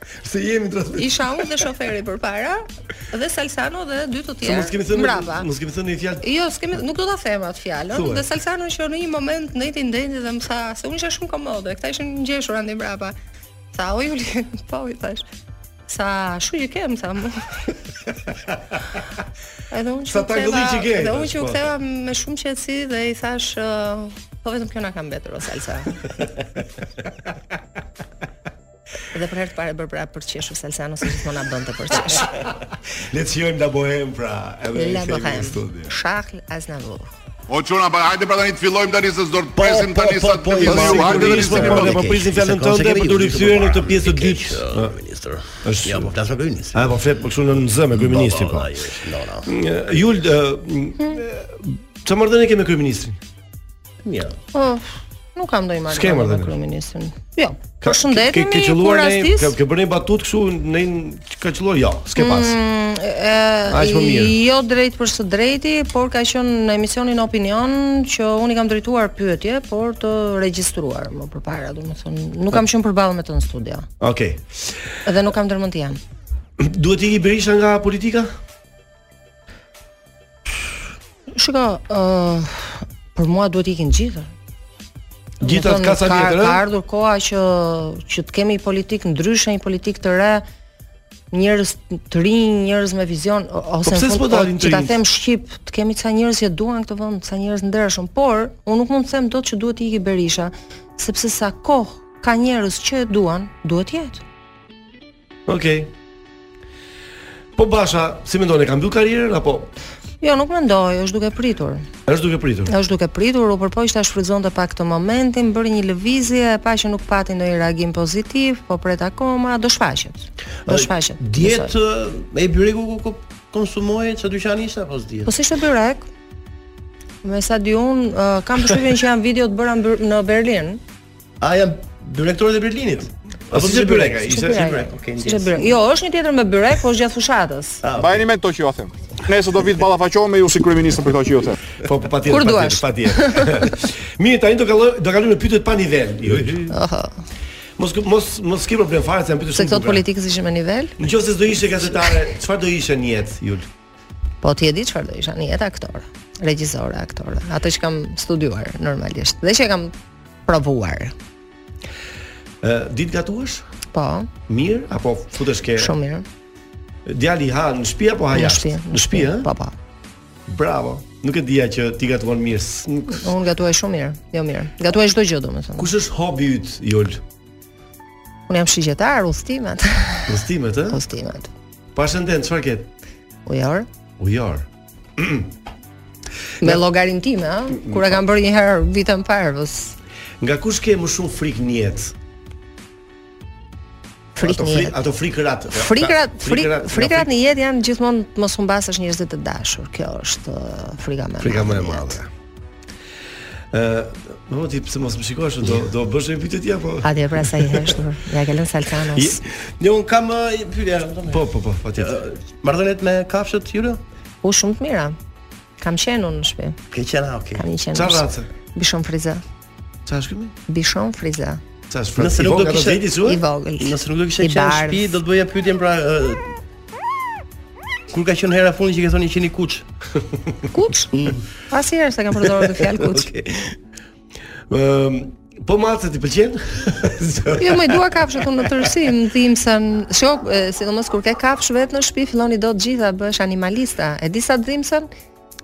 Se jemi transmetim. isha unë dhe shoferi për para, dhe Salsano dhe dy të Se tjerë. mos kemi thënë mbrapa. mos kemi thënë një fjalë. Jo, s'kemi, nuk do ta them atë fjalën. Thuaj. Dhe Salsano që në një moment ndeti ndeti dhe më tha se unë isha shumë komode, këta ishin ngjeshur andi mbrapa. Tha, "O Juli, po i thash." Sa shu që kem tha. "Mu." Edhe unë që Sa u tangëlli që ke, ktheva, dhe unë që u po. ktheva me shumë qetësi dhe i thash, "Ë, po vetëm kjo na ka mbetur o Salsa. Dhe për herë të parë e bërë pra për qeshur Salsano se gjithmonë na bënte për qesh. Le të shijojmë la bohem pra, edhe La i kthehemi në Bohème. studio. Charles Aznavour. O çuna, pa hajde pra tani të fillojmë tani se s'do të presim po, tani po, sa po, të po, fillojmë. Hajde tani sigurisht, se po, po, po, prisin fjalën tënde për të rikthyer në këtë pjesë të dytë. Ë, Ministër. Është- Ja, po flas me kryeministrin. A po flet për kështu në zë me kryeministrin po. Ë, Jul, ë, m- çfarë marrëdhënie ke me kryeministrin? Mirë. Oh, nuk kam ndonjë marrëdhënie. S'ke marrëdhënie? Kryeministin. Jo. Ka Përshëndetemi, Ke qelluar ne, kurastis. ke, ke bërë një batut kështu në një- ka qelluar jo, s'ke pas. Mm, e, Aq më mirë. jo drejt për së drejti, por ka qenë në emisionin Opinion që unë i kam drejtuar pyetje, por të regjistruar më përpara, domethënë nuk Po. kam qenë përballë me të në studio Okej. dhe nuk kam dërmend të jam. Duhet i ikë Berisha nga politika? Shiko, ë për mua duhet ikin gjithë. Gjithat Domethënë, kasa vjetër, ë? Ka ardhur koha që që të kemi politik ndryshe, një politik të re, njerëz të rinj, njerëz me vizion o- ose Po pse në s'po fund, po, dalin të që ta rinjt? them shqip, të kemi ca njerëz që duan këtë vend, ca njerëz ndershëm, por unë nuk mund të them dot që duhet i iki Berisha, sepse sa kohë ka njerëz që e duan, duhet jetë. Okej. Po Basha, si mendon e ka mbyll karrierën apo Jo, nuk mendoj, është duke pritur. është duke pritur? Është duke pritur, u përpoq ta shfrytëzonte pak të momentin, bëri një lëvizje, e pa që nuk pati ndonjë reagim pozitiv, po pret akoma, do shfaqet. Do shfaqet. besoj. Dietë me byreku ku ku konsumoje çfarë dyqani ishte apo s'diet? Po si ishte byrek? Me sa di un, uh, kam përshtypjen që janë video të bëra në Ber- në Berlin. A janë byrektorët e Berlinit? si ishte byreka? Ishte Ishte byrek. Okej, Si ishte byrek? Jo, është një tjetër me byrek, po është gjatë fushatës. Ah, Bajeni mend to që ju a them. Nëse do vit ballafaqohem me ju si kryeministër për këto që ju them. Po po patjetër, Kur patjetër, duash. patjetër. Mirë, tani do kaloj do kalojmë në pyetjet pa nivel. Jo. Mos mos mos ke problem fare se janë pyetje Se shumë. këto të bukura. politikës ishin me nivel? Nëse do ishe gazetare, çfarë do ishe në jetë, Jul? Po ti e di çfarë do isha, një jetë aktor, regjisore, aktore. Atë që kam studiuar normalisht dhe që kam provuar. Ë, ditë gatuash? Po, Mirë apo futesh ke? shumë mirë. Djali ha në shtëpi apo ha Në jashtë? shtëpi, Në shtëpi, eh? ë? Po, po. Bravo. Nuk e dija që ti gatuan mirë. s- Nuk... Unë gatuaj shumë mirë, jo mirë. Gatuaj çdo gjë domethënë. Kush është hobi yt, Jul? Unë jam shigjetar, udhëtimet, Udhëtimet, ë? udhëtimet. Pashënden, çfarë ke? Ujor, Ujor. me llogarin time, ë, kur e kam bërë një herë vitën parvës. Nga kush ke më shumë frikë në jetë? Frikë ato në fri- jetë. Ato frikërat. Frikrat, frik, nga frikrat në jetë janë gjithmonë të mos humbasësh njerëzit të dashur. Kjo është ë, frika më e Frika më e në jetë. madhe. Ë, më vjen ti pse mos më shikosh, do do bësh një pyetje po. ti apo? Atje pra sa i heshtur. Ja ke lënë Salkanos. Ne un kam ë, një pyetje domethënë. Po, po, po, patjetër. Marrëdhëniet me kafshët Jule? U shumë të mira. Kam qenë unë në shtëpi. Ke qenë, okay. Kam një qenë. Çfarë në shtëpi. race? Bishon friza. Çfarë është këmi? Bishon friza. Çfarë është? Nëse nuk do kishe ti thua? I vogël. Nëse nuk do kishe I qenë në bardh. shtëpi, do të bëja pyetjen pra ë, Kur ka qenë hera fundi që ke thonë një qeni kuç? Kuç? Mm. Asnjëherë s'e kam përdorur këtë fjalë kuç. Okej. Ëm, po mace ti pëlqen? Jo, më i dua kafshë këtu në tërësi, më dhim se në shok, e, sidomos kur ke kafshë vetë në shtëpi, filloni do të gjitha bësh animalista. E di sa të dhimsen?